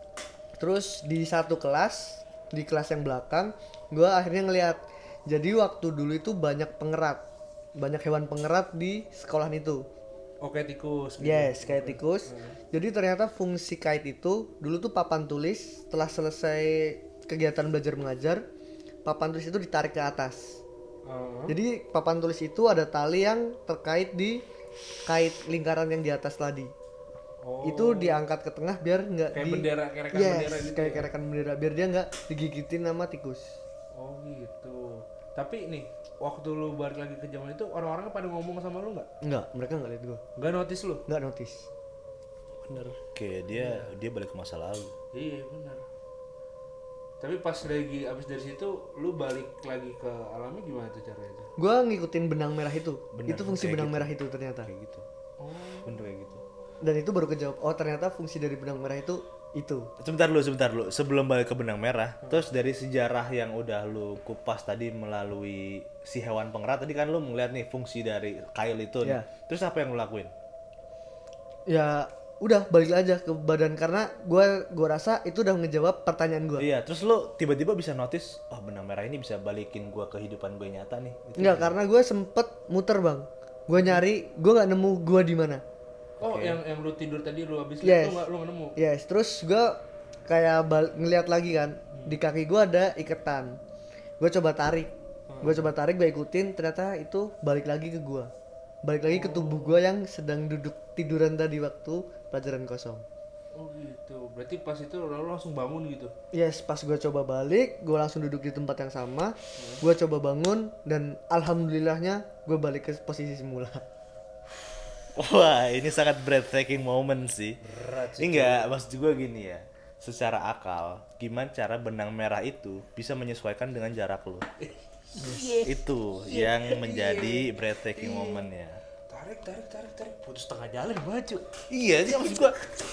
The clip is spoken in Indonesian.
terus di satu kelas di kelas yang belakang gue akhirnya ngeliat jadi waktu dulu itu banyak pengerat banyak hewan pengerat di sekolahan itu Oke tikus. gitu. Yes, kayak tikus. Jadi ternyata fungsi kait itu dulu tuh papan tulis setelah selesai kegiatan belajar mengajar, papan tulis itu ditarik ke atas. Oh. Jadi papan tulis itu ada tali yang terkait di kait lingkaran yang di atas tadi. Oh. Itu diangkat ke tengah biar nggak Kayak di- bendera, kayak rekan yes, bendera gitu kayak ya? kerekan bendera biar dia nggak digigitin sama tikus. Oh gitu. Tapi nih, waktu lu balik lagi ke zaman itu orang-orang pada ngomong sama lu nggak? Nggak, mereka nggak lihat gua. Nggak notice lu? Nggak notice. Oke, dia dia balik ke masa lalu. Iya benar. Tapi pas lagi abis dari situ, lu balik lagi ke alamnya gimana tuh caranya? tuh? Gua ngikutin benang merah itu. Benar, itu fungsi kayak benang gitu. merah itu ternyata. Kayak gitu. Oh. Bener kayak gitu. Dan itu baru kejawab. Oh, ternyata fungsi dari benang merah itu itu. Sebentar lu, sebentar lu. Sebelum balik ke benang merah, terus dari sejarah yang udah lu kupas tadi melalui si hewan pengerat tadi kan lu melihat nih fungsi dari kail itu. nih. Iya. Terus apa yang lu lakuin? ya udah balik aja ke badan karena gua gua rasa itu udah ngejawab pertanyaan gua Iya, terus lu tiba-tiba bisa notice, oh benang merah ini bisa balikin gua kehidupan gue nyata nih. Gitu. Enggak, karena gue sempet muter bang Gue nyari, gue nggak nemu gua di mana Oh, yang yang lu tidur tadi lu abis Yes. itu nggak lu nggak nemu? Yes, terus gua kayak bal- ngeliat lagi kan Di kaki gua ada iketan Gue coba tarik Hmm. Gue coba tarik, gue ikutin Ternyata itu balik lagi ke gua Balik lagi ke tubuh gua yang sedang duduk tiduran tadi waktu pelajaran kosong Oh gitu. Berarti pas itu lu, lu langsung bangun gitu. Yes, pas gue coba balik, gue langsung duduk di tempat yang sama. Hmm. Gue coba bangun dan alhamdulillahnya gue balik ke posisi semula. Wah, ini sangat breathtaking moment sih. Enggak, maksud gua gini ya. Secara akal, gimana cara benang merah itu bisa menyesuaikan dengan jarak lu? Iya. Itu yang menjadi breathtaking moment ya. Tarik, tarik, tarik, tarik. Putus tengah jalan baju. Iya, sih maksud gua